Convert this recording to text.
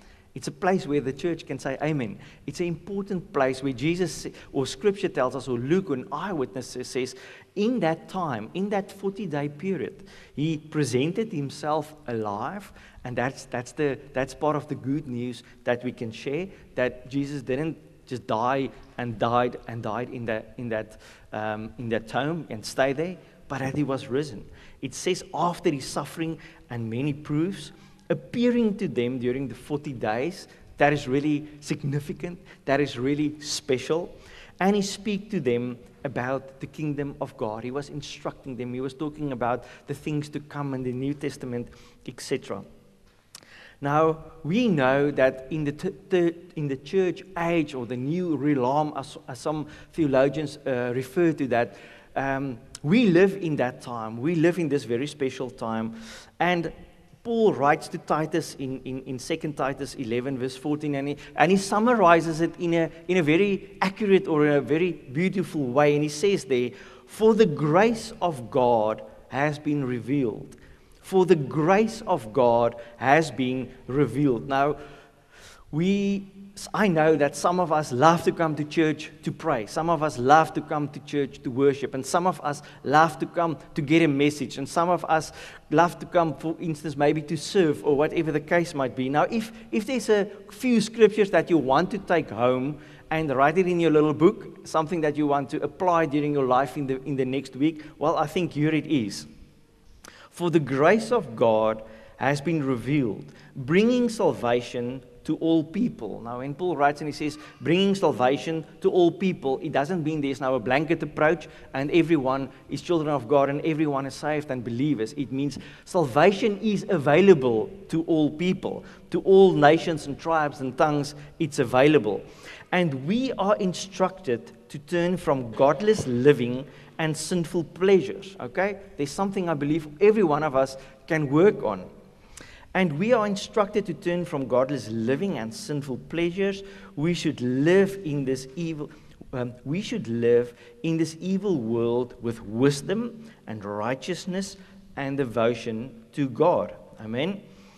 It's a place where the church can say amen. It's an important place where Jesus or scripture tells us, or Luke, an eyewitness says, in that time, in that 40 day period, he presented himself alive. And that's, that's, the, that's part of the good news that we can share that Jesus didn't just die and died and died in that, in that, um, in that tomb and stay there, but that he was risen. It says after his suffering and many proofs, appearing to them during the 40 days, that is really significant, that is really special. And he speak to them about the kingdom of God. He was instructing them. He was talking about the things to come in the New Testament, etc. Now, we know that in the, t- t- in the church age or the new realm, as, as some theologians uh, refer to that, um, we live in that time. We live in this very special time. And Paul writes to Titus in, in, in 2 Titus 11, verse 14, and he, and he summarizes it in a, in a very accurate or in a very beautiful way. And he says there, For the grace of God has been revealed. For the grace of God has been revealed. Now, we I know that some of us love to come to church to pray. Some of us love to come to church to worship. And some of us love to come to get a message. And some of us love to come, for instance, maybe to serve or whatever the case might be. Now, if, if there's a few scriptures that you want to take home and write it in your little book, something that you want to apply during your life in the, in the next week, well, I think here it is. For the grace of God has been revealed, bringing salvation to all people. Now, when Paul writes and he says, bringing salvation to all people, it doesn't mean there's now a blanket approach and everyone is children of God and everyone is saved and believers. It means salvation is available to all people, to all nations and tribes and tongues, it's available. And we are instructed to turn from godless living and sinful pleasures. Okay? There's something I believe every one of us can work on. And we are instructed to turn from godless living and sinful pleasures. We should live in this evil. Um, we should live in this evil world with wisdom and righteousness and devotion to God. Amen.